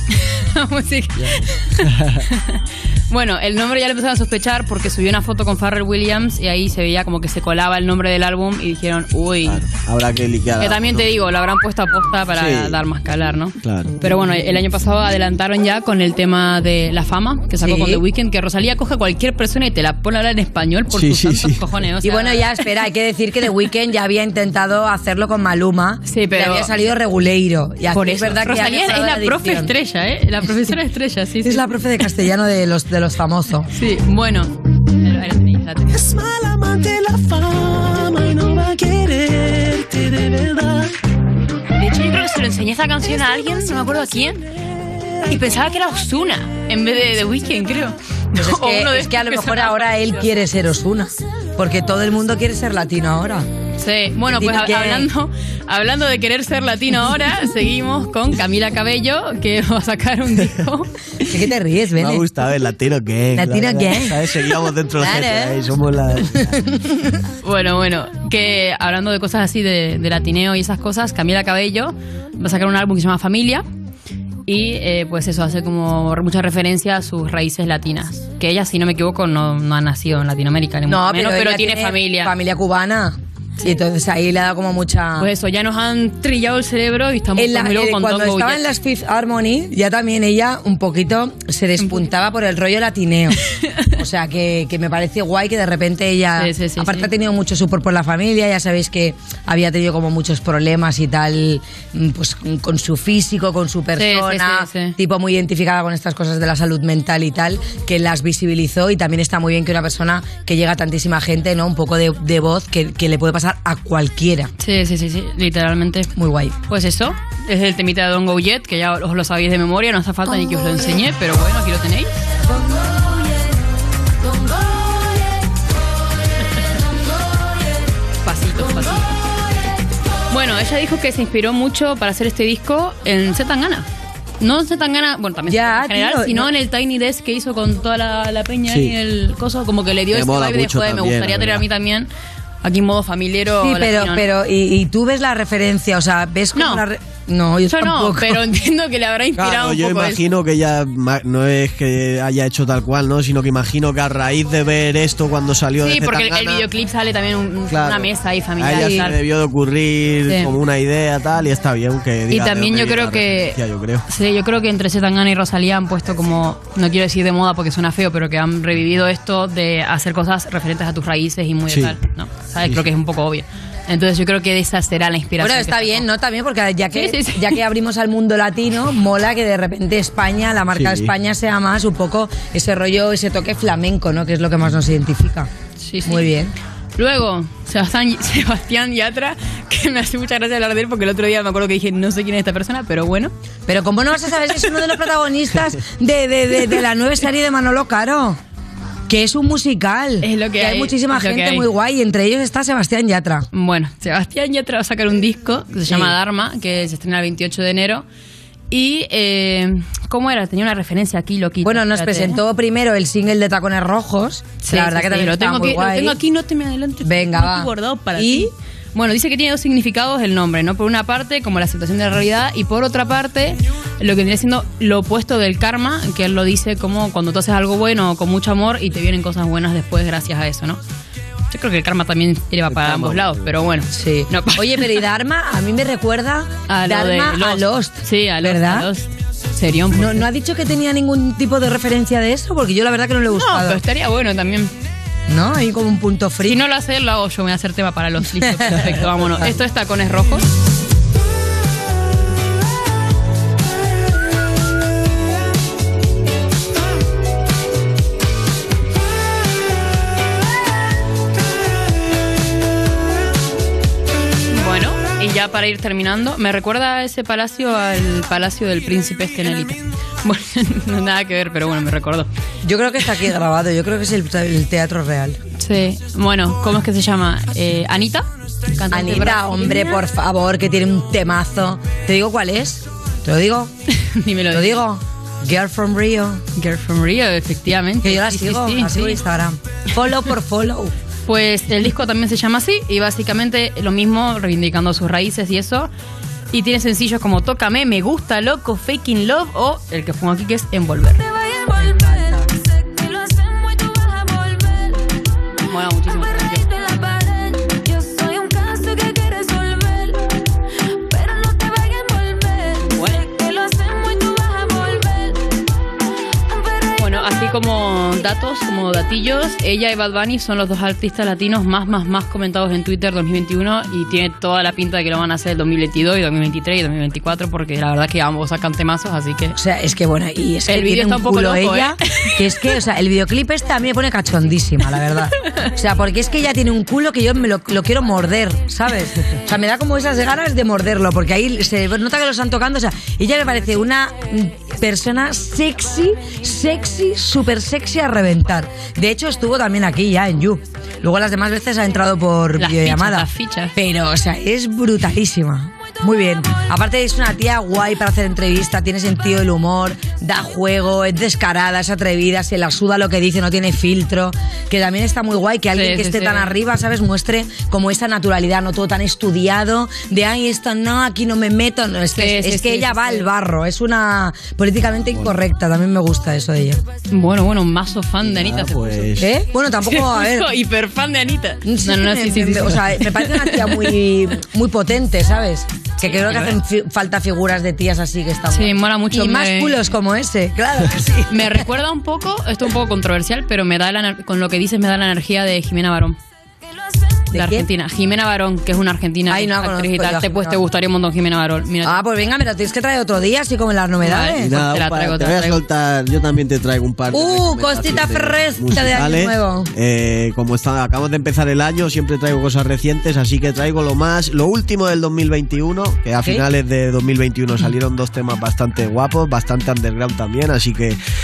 Música. bueno, el nombre ya le empezaron a sospechar porque subió una foto con Pharrell Williams y ahí se veía como que se colaba el nombre del álbum y dijeron, uy. Habrá que liquear. Que también te digo, lo habrán puesto a posta para Sí. dar más calar, ¿no? Claro. Pero bueno, el año pasado adelantaron ya con el tema de la fama que sacó Sí. con The Weeknd, que Rosalía coge cualquier persona y te la pone a hablar en español por Sí, sus sí, santos sí. cojones. o y sea, bueno, ya espera, hay que decir que The Weeknd ya había intentado hacerlo con Maluma. Sí, pero- Le había salido reguleiro. Y por es eso. verdad que Rosalía ha es dejado la, profe estrella, ¿eh? La profesora estrella, sí. Es sí. la profe de castellano de los, de los famosos. Sí, bueno. La la. Es mal amante la fama y no va a quererte de verdad. Yo creo que se lo enseñé esta canción a alguien, no me acuerdo a quién. Y pensaba que era Osuna en vez de The Weeknd, creo. Pues es O que, uno de es que a lo mejor ahora él quiere ser Osuna. Porque todo el mundo quiere ser latino ahora. Sí, bueno, pues que- hablando, hablando de querer ser latino ahora, seguimos con Camila Cabello, que va a sacar un disco. ¿De qué te ríes, Me ha Bene? gustado el Latino Gang. Latino la- la- Gang. ¿sabes? Seguíamos dentro de la Claro. Y somos la... Bueno, bueno, que hablando de cosas así de, de latineo y esas cosas, Camila Cabello va a sacar un álbum que se llama Familia. Y eh, pues eso hace como mucha referencia a sus raíces latinas. Que ella, si no me equivoco, no, no ha nacido en Latinoamérica, ni No, mucho menos, pero, ella tiene, familia. Familia cubana. Y entonces ahí le ha dado como mucha... Pues eso, ya nos han trillado el cerebro y estamos En la- muy locos eh, con cuando Tongo estaba en las Fifth Harmony, ya también ella un poquito se despuntaba por el rollo latineo. O sea, que, que me parece guay que de repente ella. Sí, sí, sí, aparte ha tenido mucho support por la familia, ya sabéis que había tenido como muchos problemas y tal, mm, pues con su físico, con su persona, sí, sí. tipo muy identificada con estas cosas de la salud mental y tal, que las visibilizó y también está muy bien que una persona que llega a tantísima gente, ¿no? Un poco de, de voz que, que le puede pasar a cualquiera. Sí, sí, sí, sí, literalmente. Muy guay. Pues eso, es el temita de Don't Go Jet, que ya os lo sabéis de memoria, no hace falta ni que os lo enseñe, pero bueno, aquí lo tenéis. Pasitos, pasitos. Bueno, ella dijo que se inspiró mucho para hacer este disco en Zetangana. No en Zetangana, bueno, también Ya, en general, tío, sino no. en el Tiny Desk que hizo con toda la, la peña Sí. y el coso, como que le dio Me mola vibe de joder, me gustaría tener a mí también, aquí en modo familiero. Sí, pero, latino". pero y, y tú ves la referencia, o sea, ves como No, la re- No, yo, Yo no, pero entiendo que le habrá inspirado Claro, un yo poco imagino que ya ma- no es que haya hecho tal cual, ¿no? Sino que imagino que a raíz de ver esto cuando salió de Sí, porque el, el Zetangana, videoclip sale también un- claro, una mesa ahí A familiar ella y se tal. le debió de ocurrir Sí. como una idea tal y está bien que diga Y de también yo creo que yo creo. Sí, yo creo que entre Zetangana y Rosalía han puesto como, no quiero decir de moda porque suena feo, pero que han revivido esto de hacer cosas referentes a tus raíces y muy de Sí. tal. No, ¿sabes? Sí, creo sí. que es un poco obvio. Entonces yo creo que esa será la inspiración. Bueno, está bien, ¿no? También porque ya que, Sí, sí, sí. ya que abrimos al mundo latino, mola que de repente España, la marca Sí. España sea más un poco ese rollo, ese toque flamenco, ¿no? Que es lo que más nos identifica. Sí, sí. Muy bien. Luego, Sebastián, Sebastián Yatra, que me hace mucha gracia hablar de él porque el otro día me acuerdo que dije, no sé quién es esta persona, pero bueno. Pero ¿cómo no vas a saber si es uno de los protagonistas de, de- de- de la nueva serie de Manolo Caro? Que es un musical. Es lo que hay. hay, muchísima lo que gente hay. muy guay, entre ellos está Sebastián Yatra. Bueno, Sebastián Yatra va a sacar un disco que se Sí. llama Dharma, que se estrena el 28 de enero. Y, eh, ¿cómo era? Tenía una referencia aquí, loquita. Bueno, nos espérate, ¿eh? presentó primero el single de Tacones Rojos. Sí, la verdad sí, que también lo tengo, muy aquí, lo guay. tengo aquí, no te me adelantes. Venga, Lo va. guardado para ¿Y? ti. Bueno, dice que tiene dos significados el nombre, ¿no? Por una parte, como la aceptación de la realidad, y por otra parte, lo que viene siendo lo opuesto del karma, que él lo dice como cuando tú haces algo bueno con mucho amor y te vienen cosas buenas después gracias a eso, ¿no? Yo creo que el karma también va para karma, ambos lados, pero bueno. Sí. No Oye, pero y Dharma a mí me recuerda a lo de Dharma a Lost. Sí, a Lost. ¿Verdad? a Lost. Serión. No, no ha dicho que tenía ningún tipo de referencia de eso, porque yo la verdad que no le he No, gustado. pero estaría bueno también. ¿No? Hay como un punto Si free. no lo hace, él, lo hago yo. Me voy a hacer tema para los listos. Perfecto, vámonos. Esto es tacones rojos. Ya para ir terminando, me recuerda ese palacio al palacio del príncipe este Estenelita. Bueno, no nada que ver, pero bueno, me recordó. Yo creo que está aquí grabado, yo creo que es el, el teatro real. Sí, bueno, ¿cómo es que se llama? Eh, ¿Anita? Anita, brasileña. hombre, por favor, que tiene un temazo. ¿Te digo cuál es? ¿Te lo digo? Dímelo. ¿Te lo digo? Girl from Rio. Girl from Rio, efectivamente. Que yo la Sí, sí, sigo, sí, la sigo sí. en Instagram. Follow por follow. Pues el disco también se llama así y básicamente lo mismo, reivindicando sus raíces y eso. Y tiene sencillos como Tócame, Me Gusta, Loco, Faking Love o el que pongo aquí que es Envolver. Como datos, como datillos, ella y Bad Bunny son los dos artistas latinos más, más, más comentados en Twitter 2021 y tiene toda la pinta de que lo van a hacer el 2022 y 2023 y 2024 porque la verdad que ambos sacan temazos, así que... O sea, es que bueno, y es que El tiene está un un poco culo loco, ella, ¿eh? que es que, o sea, el videoclip este a mí me pone cachondísima, la verdad. O sea, porque es que ella tiene un culo que yo me lo, lo quiero morder, ¿sabes? O sea, me da como esas ganas de morderlo, porque ahí se nota que lo están tocando, o sea, ella me parece una persona sexy, sexy, súper sexy a reventar. De hecho, estuvo también aquí ya en You. Luego las demás veces ha entrado por Las videollamada. fichas, las fichas. Pero, o sea, es brutalísima. Muy bien. Aparte es una tía guay para hacer entrevista, tiene sentido del humor, da juego, es descarada, es atrevida, se la suda lo que dice, no tiene filtro. Que también está muy guay que alguien Sí, que sí, esté sí. tan arriba, ¿sabes? Muestre como esa naturalidad, no todo tan estudiado, de ay, esto no, aquí no me meto. No, es que, Sí, es sí, que sí, ella sí, va sí. al barro, es una políticamente incorrecta, también me gusta eso de ella. Bueno, bueno, un mazo fan de Anita. Ah, pues ¿Eh? Bueno, tampoco, a ver. Hiper fan de Anita. No, no, no, sí, sí, sí. O sea, me parece una tía muy, muy potente, ¿sabes? Que creo que hacen fi- falta figuras de tías así que están. Sí, mola mucho, Y más culos como ese, claro que sí. Me recuerda un poco, esto es un poco controversial, pero me da la, con lo que dices me da la energía de Jimena Barón. ¿De la? Argentina. Jimena Barón, que es una argentina Ay, no la actriz y tal. Te, pues, te gustaría un montón Jimena Barón. Mira, Ah, pues venga, me lo tienes que traer otro día, así como en las novedades. Vale. Te la traigo, te te voy la a traigo. soltar, yo también te traigo un par de Uh, cosita fresca de año nuevo. Eh, como está, acabamos de empezar el año, siempre traigo cosas recientes, así que traigo lo más, lo último del 2021, que a finales de 2021 salieron dos temas bastante guapos, bastante underground también, así que